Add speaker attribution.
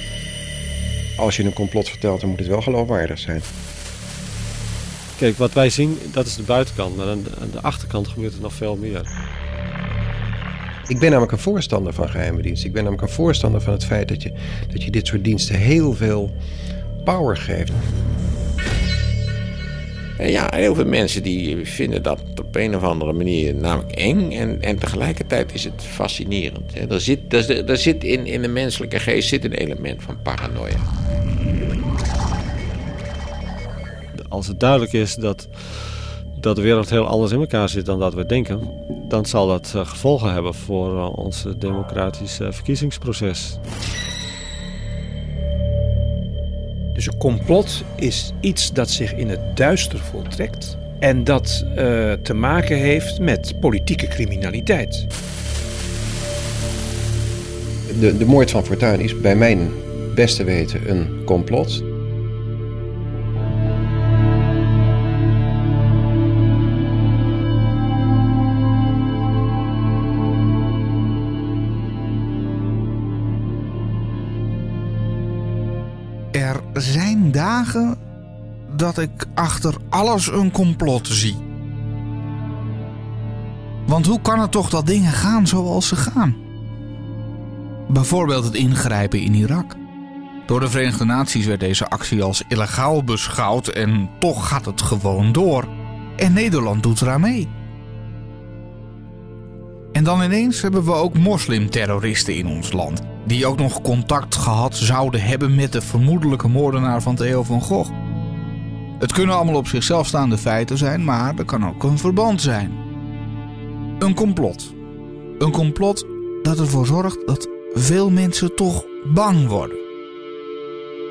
Speaker 1: Als je een complot vertelt, dan moet het wel geloofwaardig zijn.
Speaker 2: Kijk, wat wij zien, dat is de buitenkant. Maar aan de, aan de achterkant gebeurt er nog veel meer.
Speaker 1: Ik ben namelijk een voorstander van geheime diensten. Ik ben namelijk een voorstander van het feit dat je, dat je dit soort diensten heel veel power geeft.
Speaker 3: En ja, heel veel mensen die vinden dat op een of andere manier namelijk eng. En, en tegelijkertijd is het fascinerend. Hè. Er zit, er, er zit in, in de menselijke geest zit een element van paranoia.
Speaker 2: Als het duidelijk is dat, dat de wereld heel anders in elkaar zit dan dat we denken, dan zal dat eh, gevolgen hebben voor uh, ons democratisch uh, verkiezingsproces.
Speaker 4: Dus een complot is iets dat zich in het duister voltrekt en dat uh, te maken heeft met politieke criminaliteit.
Speaker 1: De, de moord van Fortuyn is bij mijn beste weten een complot.
Speaker 5: Dat ik achter alles een complot zie. Want hoe kan het toch dat dingen gaan zoals ze gaan? Bijvoorbeeld het ingrijpen in Irak. Door de Verenigde Naties werd deze actie als illegaal beschouwd en toch gaat het gewoon door. En Nederland doet eraan mee. En dan ineens hebben we ook moslimterroristen in ons land. Die ook nog contact gehad zouden hebben met de vermoedelijke moordenaar van Theo van Gogh. Het kunnen allemaal op zichzelf staande feiten zijn, maar er kan ook een verband zijn. Een complot. Een complot dat ervoor zorgt dat veel mensen toch bang worden.